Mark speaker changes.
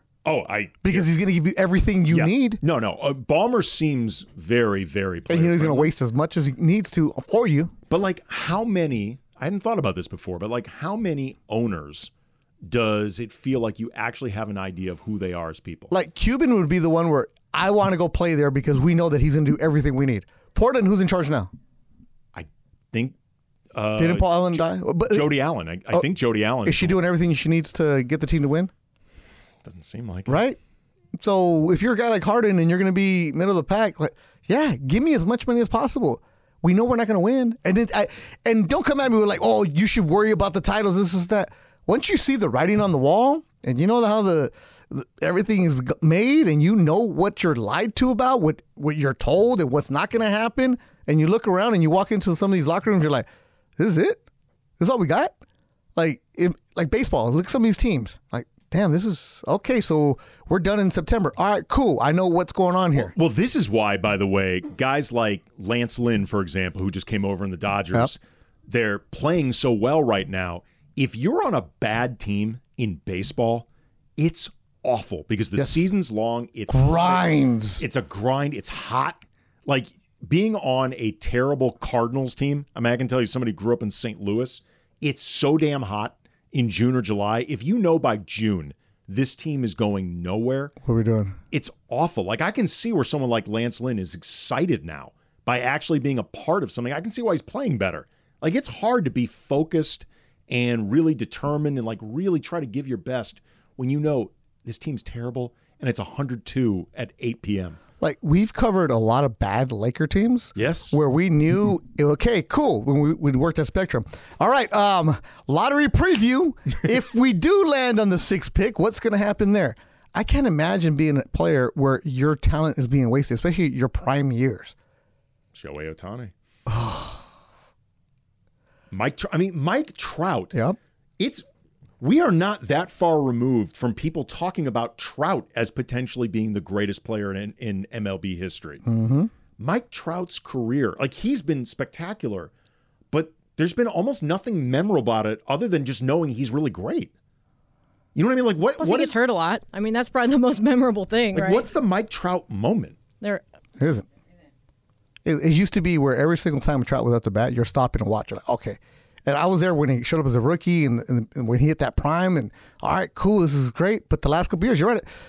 Speaker 1: Oh, I
Speaker 2: because he's going to give you everything you
Speaker 1: Yes.
Speaker 2: need,
Speaker 1: No, no. Uh, Balmer seems very, very.
Speaker 2: and you know he's going
Speaker 1: player-friendly.
Speaker 2: to waste as much as he needs to for you.
Speaker 1: But like, how many? I hadn't thought about this before, but like, how many owners does it feel like you actually have an idea of who they are as people?
Speaker 2: Like Cuban would be the one where I want to go play there because we know that he's going to do everything we need. Portland, who's in charge now?
Speaker 1: I think. Uh,
Speaker 2: Didn't Paul Allen die? But
Speaker 1: Jody Allen. I, I
Speaker 2: Oh,
Speaker 1: think Jody Allen.
Speaker 2: is she doing everything she needs to get the team to win?
Speaker 1: Doesn't seem like. it.
Speaker 2: Right. So if you're a guy like Harden and you're going to be middle of the pack, like, yeah, give me as much money as possible. We know we're not going to win, and it, I, and don't come at me with like, oh, you should worry about the titles. This is that. Once you see the writing on the wall, and you know how the, the everything is g- made, and you know what you're lied to about, what what you're told, and what's not going to happen, and you look around and you walk into some of these locker rooms, you're like, this is it. This is all we got like it, like baseball. Look at some of these teams. Like, damn, this is okay. So we're done in September. All right, cool. I know what's going on here.
Speaker 1: Well, this is why, by the way, guys like Lance Lynn, for example, who just came over in the Dodgers, they're playing so well right now. If you're on a bad team in baseball, it's awful because the season's long. It's
Speaker 2: Grinds.
Speaker 1: It's a grind. It's hot. Like being on a terrible Cardinals team. I mean, I can tell you somebody who grew up in St. Louis. It's so damn hot in June or July. If you know by June this team is going nowhere,
Speaker 2: What are we doing?
Speaker 1: it's awful. Like I can see where someone like Lance Lynn is excited now by actually being a part of something. I can see why he's playing better. Like it's hard to be focused and really determined and like really try to give your best when you know this team's terrible and it's 102 at 8 p.m.
Speaker 2: Like we've covered a lot of bad Laker teams.
Speaker 1: Yes.
Speaker 2: Where we knew okay, cool. When we, we worked at Spectrum. All right, um, lottery preview. if we do land on the sixth pick, what's gonna happen there? I can't imagine being a player where your talent is being wasted, especially your prime years.
Speaker 1: Shohei Otani. Mike, Tr- I mean Mike Trout.
Speaker 2: Yep.
Speaker 1: It's we are not that far removed from people talking about Trout as potentially being the greatest player in, in MLB history. Mike Trout's career, like he's been spectacular, but there's been almost nothing memorable about it other than just knowing he's really great. You know what I mean? Like what?
Speaker 3: Plus,
Speaker 1: what
Speaker 3: he gets
Speaker 1: is-
Speaker 3: hurt a lot. I mean, that's probably the most memorable thing,
Speaker 1: like,
Speaker 3: right?
Speaker 1: What's the Mike Trout moment?
Speaker 3: There,
Speaker 2: It isn't. It, it used to be where every single time Trout was at the bat, you're stopping and watching. Like, okay. And I was there when he showed up as a rookie and, and, and when he hit that prime, and all right, cool, this is great. But the last couple years, you're right,